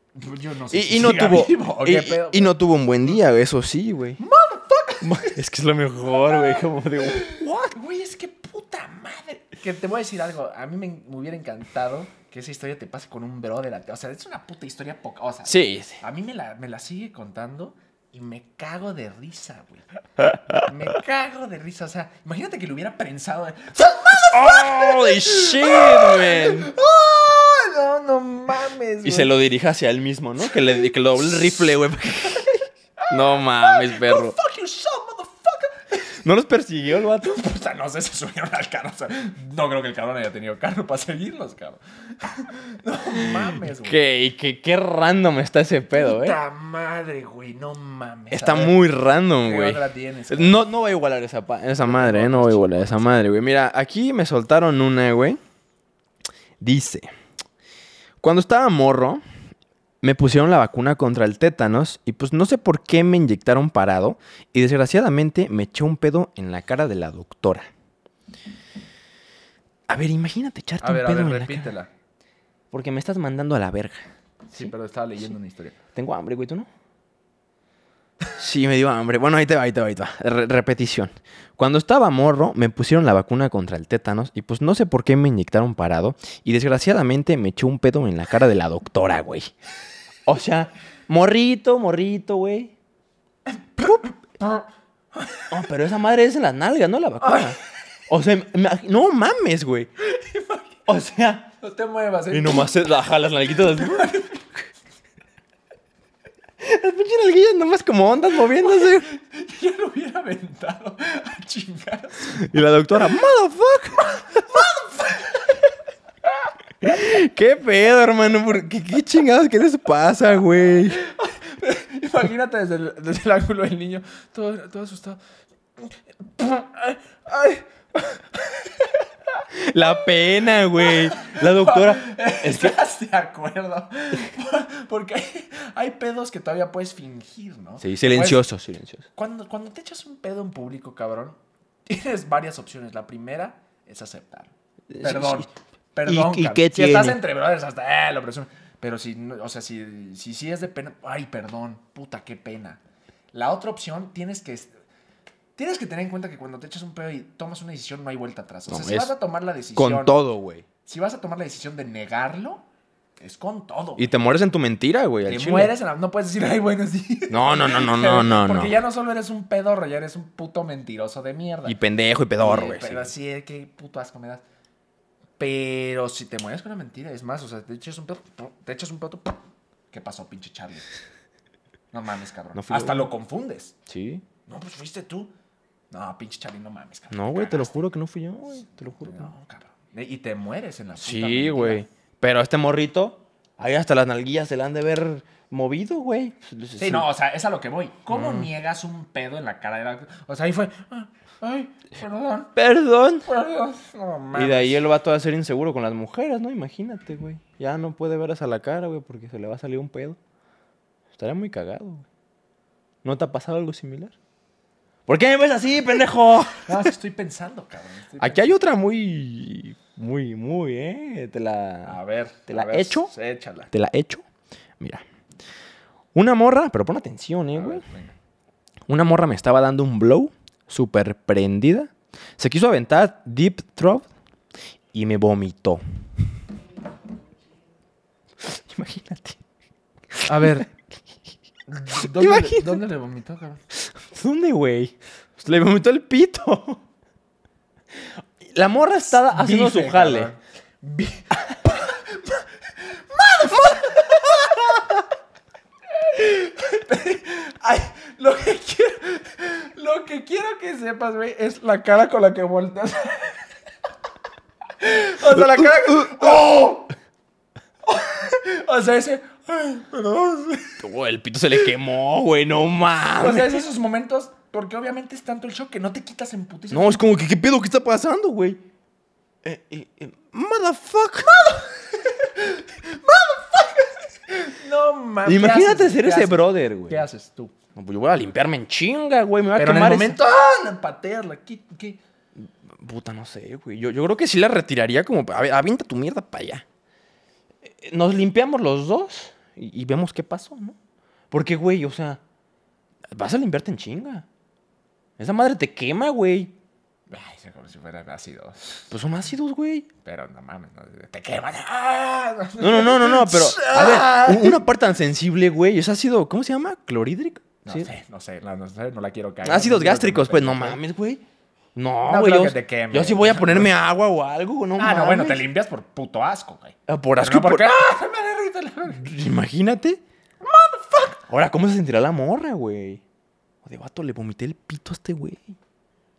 Yo no sé. Y, y no tuvo. y- y, y, no tuvo un buen día, eso sí, güey. Es que es lo mejor, güey. Como de. Güey, es que puta madre. Que te voy a decir algo. A mí me, me hubiera encantado que esa historia te pase con un brother. O sea, es una puta historia poca. O sea, Sí, sí. A mí me la, me la sigue contando y me cago de risa, güey. Me cago de risa. O sea, imagínate que lo hubiera pensado. de, ¡Holy shit, man! ¡Ah! No, no mames, Y se lo dirige hacia él mismo, ¿no? Que le, que le doble el rifle, güey. No mames, perro. Fuck yourself, motherfucker. ¿No los persiguió el vato? O sea, no sé, se subieron al carro. O sea, no creo que el cabrón haya tenido carro para seguirlos, cabrón. No mames, güey. Qué, qué, qué random está ese pedo, eh. Puta madre, güey. No mames. Está A ver, muy random, ¿qué güey. otra tienes, cabrón? No, no va a igualar esa, pa- esa madre, ¿eh? No va a igualar esa madre, güey. Mira, aquí me soltaron una, güey. Dice: Cuando estaba morro, me pusieron la vacuna contra el tétanos y, pues, no sé por qué me inyectaron parado. Y desgraciadamente me echó un pedo en la cara de la doctora. A ver, imagínate echarte A ver, a un pedo ver, en la cara. repítela. Porque me estás mandando a la verga. Sí, pero estaba leyendo una historia. Tengo hambre, güey, ¿tú no? Sí, me dio hambre. Bueno, ahí te va, ahí te va, ahí te va. Re- repetición. Cuando estaba morro, me pusieron la vacuna contra el tétanos y pues no sé por qué me inyectaron parado y desgraciadamente me echó un pedo en la cara de la doctora, güey. O sea, morrito, morrito, güey. Oh, pero esa madre es en las nalgas, no la vacuna. O sea, me- no mames, güey. O sea, No te muevas, eh. y nomás se la jalas nalguitas. unas como ondas moviéndose. Yo lo hubiera aventado a chingar. Y la doctora, motherfucker. ¿Qué pedo, hermano? ¿Por ¿Qué, qué chingados? ¿Qué les pasa, güey? Imagínate desde el, desde el ángulo del niño, todo, todo asustado. Ay, ay. La pena, güey. La doctora. Es que, ¿Estás de eh, acuerdo? Porque hay, hay pedos que todavía puedes fingir, ¿no? sí, silencioso, silencioso. Pues, cuando, cuando te echas un pedo en público, cabrón, tienes varias opciones. La primera es aceptar. Perdón. sí. Perdón. ¿Y- y cabrón. qué si estás tiene? entre brothers, hasta eh, lo presumo. Pero si, no- o sea, si, si, si es de pena, ay, perdón, puta, qué pena. La otra opción, tienes que, tienes que tener en cuenta que cuando te echas un pedo y tomas una decisión, no hay vuelta atrás. O No, sea, si es vas a tomar la decisión Con todo, güey. si vas a tomar la decisión de negarlo, es con todo. Y te mueres en tu mentira, güey. al te chile. mueres, en la- no puedes decir, ay, buenos días. No, no, no, no, no, no. Porque no. ya no solo eres un pedorro, ya eres un puto mentiroso de mierda. Y pendejo y pedorro, Sí, güey. sí. Pero así es que puto asco me das. Pero si te mueres con una mentira, es más, o sea, te echas un pedo, te echas un pedo, tú, ¿qué pasó, pinche Charlie? No mames, cabrón. No fui Hasta yo. lo confundes. Sí. No, pues fuiste tú. No, pinche Charlie, no mames, cabrón. No, güey, te lo Cagaste. juro que no fui yo, güey. Te lo juro. que no. No, cabrón. Y te mueres en la puta Sí, mentira. güey. Pero este morrito, ahí hasta las nalguillas se la han de ver movido, güey. Sí, no, o sea, es a lo que voy. ¿Cómo Mm. niegas un pedo en la cara de la... O sea, ahí fue... "Ah, Ay, perdón, Perdón. perdón. No, mames. Y de ahí el vato va a ser inseguro con las mujeres, ¿no? Imagínate, güey. Ya no puede verlas a la cara, güey, porque se le va a salir un pedo. Estaría muy cagado, güey. ¿No te ha pasado algo similar? ¿Por qué me ves así, pendejo? No, sí estoy pensando, cabrón. estoy Aquí hay otra muy, muy, muy, ¿eh? Te pensando. la... A ver. ¿Te a la ver, echo? sí, Échala. Te la echo. Mira. Una morra, pero pon atención, ¿eh, A güey? ver, venga. Una morra me estaba dando un blow, súper prendida. Se quiso aventar deep throat y me vomitó. Imagínate. A ver. ¿Dónde, Imagina- dónde le vomitó, cabrón? ¿Dónde, güey? Pues le vomitó el pito. La morra estaba haciendo Bife, su jale. cabrón. Bi- Ay, lo que quiero, lo que quiero que sepas, güey, es la cara con la que volteas. O sea, la cara. ¡Oh! O sea, ese. Ay, perdón. Uy, Oh, el pito se le quemó, güey, no mames. O sea, es esos momentos. Porque obviamente es tanto el shock que no te quitas en putiza. No, es como que, ¿qué pedo? ¿Qué está pasando, güey? Eh, eh, eh, motherfucker. no mames. ¿qué Imagínate haces? ser ¿Qué ese haces? brother, güey. ¿Qué haces tú? No, pues yo voy a limpiarme en chinga, güey. Me voy a Pero en el quemar esa- momento. ¡Ah! La pateas, la qui- ¿qué? Puta, no sé, güey. Yo, yo creo que sí la retiraría como... A ver, avienta tu mierda para allá. Eh, Nos limpiamos los dos y, y vemos qué pasó, ¿no? Porque, güey, o sea... Vas a limpiarte en chinga. Esa madre te quema, güey. Ay, se como si fuera ácido. Pues son ácidos, güey. Pero no mames, no, te queman. ¡Ah! No, no, no, no, no, pero... A ver, u- una parte tan sensible, güey, es ácido... ¿Cómo se llama? ¿Clorhídrico? No Sí. sé, no sé, no, no sé, no la quiero caer. Ácidos No quiero gástricos, que me pues no pegue. mames, güey. No, No güey. creo yo, que te queme. yo sí voy a ponerme agua o algo, no Ah, no, bueno, te mames. limpias por puto asco, güey. Ah, Por Pero asco no y por- Pues, porque- ¡Ah! se me derrite la- Imagínate. Ahora, ¿cómo se sentirá la morra, güey? O de vato, le vomité el pito a este güey.